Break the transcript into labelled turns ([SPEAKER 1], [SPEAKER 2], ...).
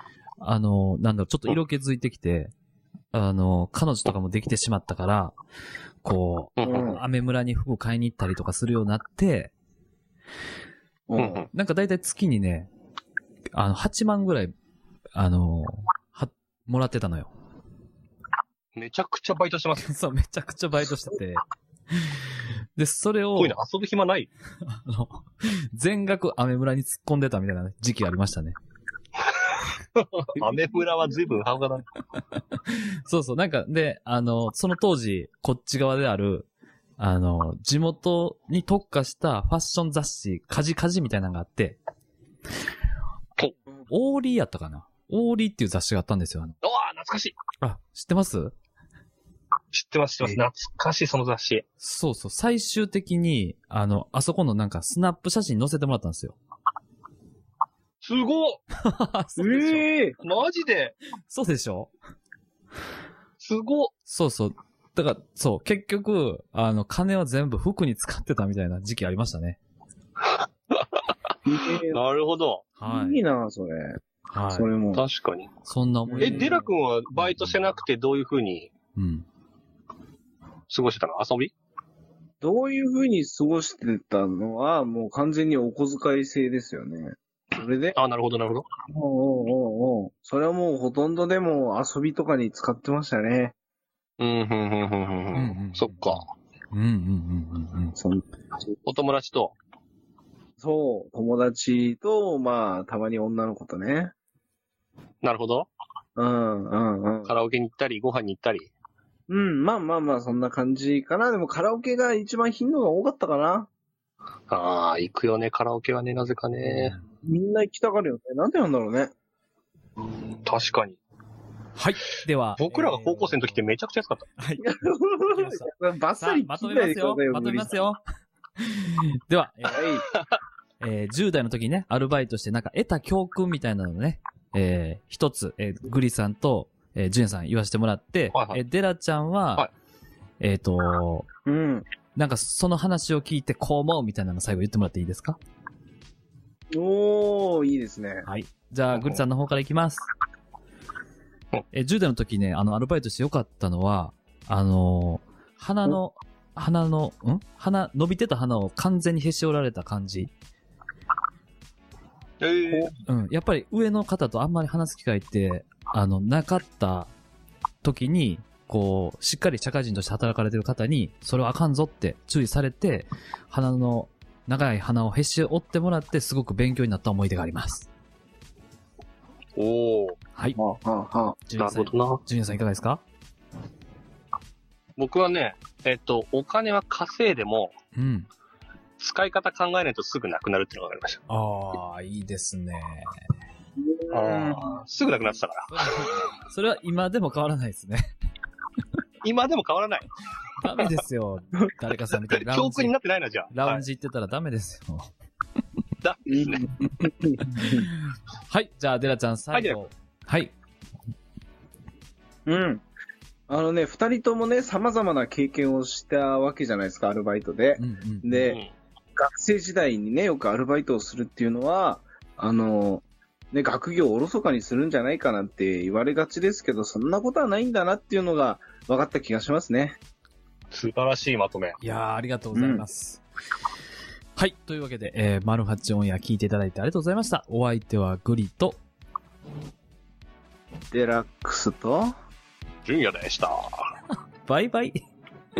[SPEAKER 1] あの、なんだろう、ちょっと色気づいてきて、あの、彼女とかもできてしまったから、こ
[SPEAKER 2] う
[SPEAKER 3] うん
[SPEAKER 2] んうん
[SPEAKER 1] う、アメ村に服買いに行ったりとかするようになって、
[SPEAKER 3] う。
[SPEAKER 2] うん
[SPEAKER 3] うん。
[SPEAKER 2] うんん。
[SPEAKER 1] なんかだいたい月にね、あの、8万ぐらい、あの、は、もらってたのよ。
[SPEAKER 2] めちゃくちゃバイトしてます。
[SPEAKER 1] そう、めちゃくちゃバイトしてて。で、それ
[SPEAKER 2] こ
[SPEAKER 1] を
[SPEAKER 2] ういう、の遊ぶ暇ない。
[SPEAKER 1] あの、全額アメ村に突っ込んでたみたいな時期がありましたね。
[SPEAKER 2] アメ村は随分ハウがだね。
[SPEAKER 1] そうそう、なんか、で、あの、その当時、こっち側である、あの、地元に特化したファッション雑誌、カジカジみたいなのがあって
[SPEAKER 2] ほ、
[SPEAKER 1] オーリーやったかなオーリーっていう雑誌があったんですよ。あの
[SPEAKER 2] ああ、懐かしい。
[SPEAKER 1] あ、知ってます
[SPEAKER 2] 知ってます、知ってます。懐かしい、その雑誌。
[SPEAKER 1] そうそう、最終的に、あの、あそこのなんかスナップ写真載せてもらったんですよ。
[SPEAKER 2] すごっ
[SPEAKER 1] そうでしょ
[SPEAKER 3] ええ
[SPEAKER 2] マジで
[SPEAKER 1] そうでしょ
[SPEAKER 2] すごっ
[SPEAKER 1] そうそう。だから、そう、結局、あの、金は全部服に使ってたみたいな時期ありましたね。
[SPEAKER 2] なるほど。
[SPEAKER 1] はいい。
[SPEAKER 3] いなそれ。
[SPEAKER 1] は
[SPEAKER 3] それも。
[SPEAKER 2] 確かに。
[SPEAKER 1] い。そんな思い出
[SPEAKER 2] え、デラ君はバイトしてなくてどういうふうに
[SPEAKER 1] うん。
[SPEAKER 2] 過ごしてたの遊び
[SPEAKER 3] どういうふうに過ごしてたのは、もう完全にお小遣い制ですよね。それで、
[SPEAKER 2] あ、なるほど、なるほど。
[SPEAKER 3] おうおうおうおうそれはもうほとんどでも遊びとかに使ってましたね。
[SPEAKER 2] うん、ふんふんふんふん
[SPEAKER 1] うんうん
[SPEAKER 2] そっか。
[SPEAKER 1] うんうんうんうんうん。
[SPEAKER 3] そん
[SPEAKER 2] お友達と。
[SPEAKER 3] そう、友達と、まあ、たまに女の子とね。
[SPEAKER 2] なるほど。
[SPEAKER 3] うん、うん、うん
[SPEAKER 2] カ。ラオケに行ったり、ご飯に行ったり。
[SPEAKER 3] うん、まあまあまあ、そんな感じかな。でもカラオケが一番頻度が多かったかな。
[SPEAKER 2] ああ、行くよね、カラオケはね、なぜかね。
[SPEAKER 3] みんな行きたがるよね。なんでなんだろうね。
[SPEAKER 2] 確かに。
[SPEAKER 1] はい。では。
[SPEAKER 2] 僕らが高校生の時ってめちゃくちゃ安かった。
[SPEAKER 1] はい。まし
[SPEAKER 3] バッ
[SPEAKER 1] さ
[SPEAKER 3] サ
[SPEAKER 1] あ
[SPEAKER 3] リ、
[SPEAKER 1] まと
[SPEAKER 3] 切ん
[SPEAKER 1] め
[SPEAKER 3] な
[SPEAKER 1] ま
[SPEAKER 3] いですく
[SPEAKER 1] よ
[SPEAKER 3] ださい。
[SPEAKER 1] まとめます。
[SPEAKER 3] は
[SPEAKER 1] よ。では、
[SPEAKER 3] い。
[SPEAKER 1] えーえー10代の時にね、アルバイトしてなんか得た教訓みたいなのをね、えー一つ、えーグリさんと、えージュンさん言わせてもらって、
[SPEAKER 2] はいはい
[SPEAKER 1] えーデラちゃんは、
[SPEAKER 2] はい
[SPEAKER 1] えっ、と、
[SPEAKER 3] うん。
[SPEAKER 1] なんかその話を聞いてこう思うみたいなの最後言ってもらっていいですか
[SPEAKER 3] おー、いいですね。
[SPEAKER 1] じゃ
[SPEAKER 2] う
[SPEAKER 1] あ、
[SPEAKER 2] ん
[SPEAKER 1] グリさんの方からいきます
[SPEAKER 2] うん。
[SPEAKER 1] えー、10代の時ね、あの、アルバイトしてよかったのは、あのー鼻の、鼻の、ん鼻、伸びてた鼻を完全にへし折られた感じ。
[SPEAKER 2] えー
[SPEAKER 1] うん。やっぱり上の方とあんまり話す機会って、あの、なかった時に、こう、しっかり社会人として働かれてる方に、それはあかんぞって注意されて、鼻の、長い鼻をへし折ってもらって、すごく勉強になった思い出があります。
[SPEAKER 2] おー
[SPEAKER 1] はい。
[SPEAKER 3] はあ、はあ、はあ。
[SPEAKER 1] ジュニ
[SPEAKER 2] な
[SPEAKER 1] ア
[SPEAKER 2] る
[SPEAKER 1] さ
[SPEAKER 2] ほ
[SPEAKER 1] ん、
[SPEAKER 2] どな。
[SPEAKER 1] ジュニアさんいかがですか
[SPEAKER 2] 僕はね、えっと、お金は稼いでも、
[SPEAKER 1] うん。
[SPEAKER 2] 使い方考えないとすぐなくなるっていうのが分かりまし
[SPEAKER 1] ああ、いいですね。
[SPEAKER 2] た。あーすぐなくなってたから。
[SPEAKER 1] それは今でも変わらないですね。
[SPEAKER 2] 今でも変わらない。
[SPEAKER 1] ダメですよ。誰かさんみたいな。ラウ
[SPEAKER 2] 教
[SPEAKER 1] ン
[SPEAKER 2] 訓に
[SPEAKER 1] ジ
[SPEAKER 2] なってないな、じゃあ。
[SPEAKER 1] ラウ
[SPEAKER 2] は
[SPEAKER 1] ン
[SPEAKER 2] い
[SPEAKER 1] ジ行ってたらダメですよ。
[SPEAKER 2] だですね。
[SPEAKER 1] はい。じゃあ、デラちゃん最後。はい。
[SPEAKER 3] うん。あのね、二人ともね、様々な経験をしたわけじゃないですか、アルバイトで
[SPEAKER 1] う。んうん。
[SPEAKER 2] う
[SPEAKER 3] で、
[SPEAKER 2] ん
[SPEAKER 3] 学生時代にね、よくアルバイトをするっていうのは、あの、ね、学業をおろそかにするんじゃないかなって言われがちですけど、そんなことはないんだなっていうのが分かった気がしますね。
[SPEAKER 2] 素晴らしいまとめ。
[SPEAKER 1] いやー、ありがとうございます。はい。というわけで、えー、マルハチオンエア聞いていただいてありがとうございました。お相手はグリと、
[SPEAKER 3] デラックスと、
[SPEAKER 2] 純也でした。
[SPEAKER 1] バイバイ。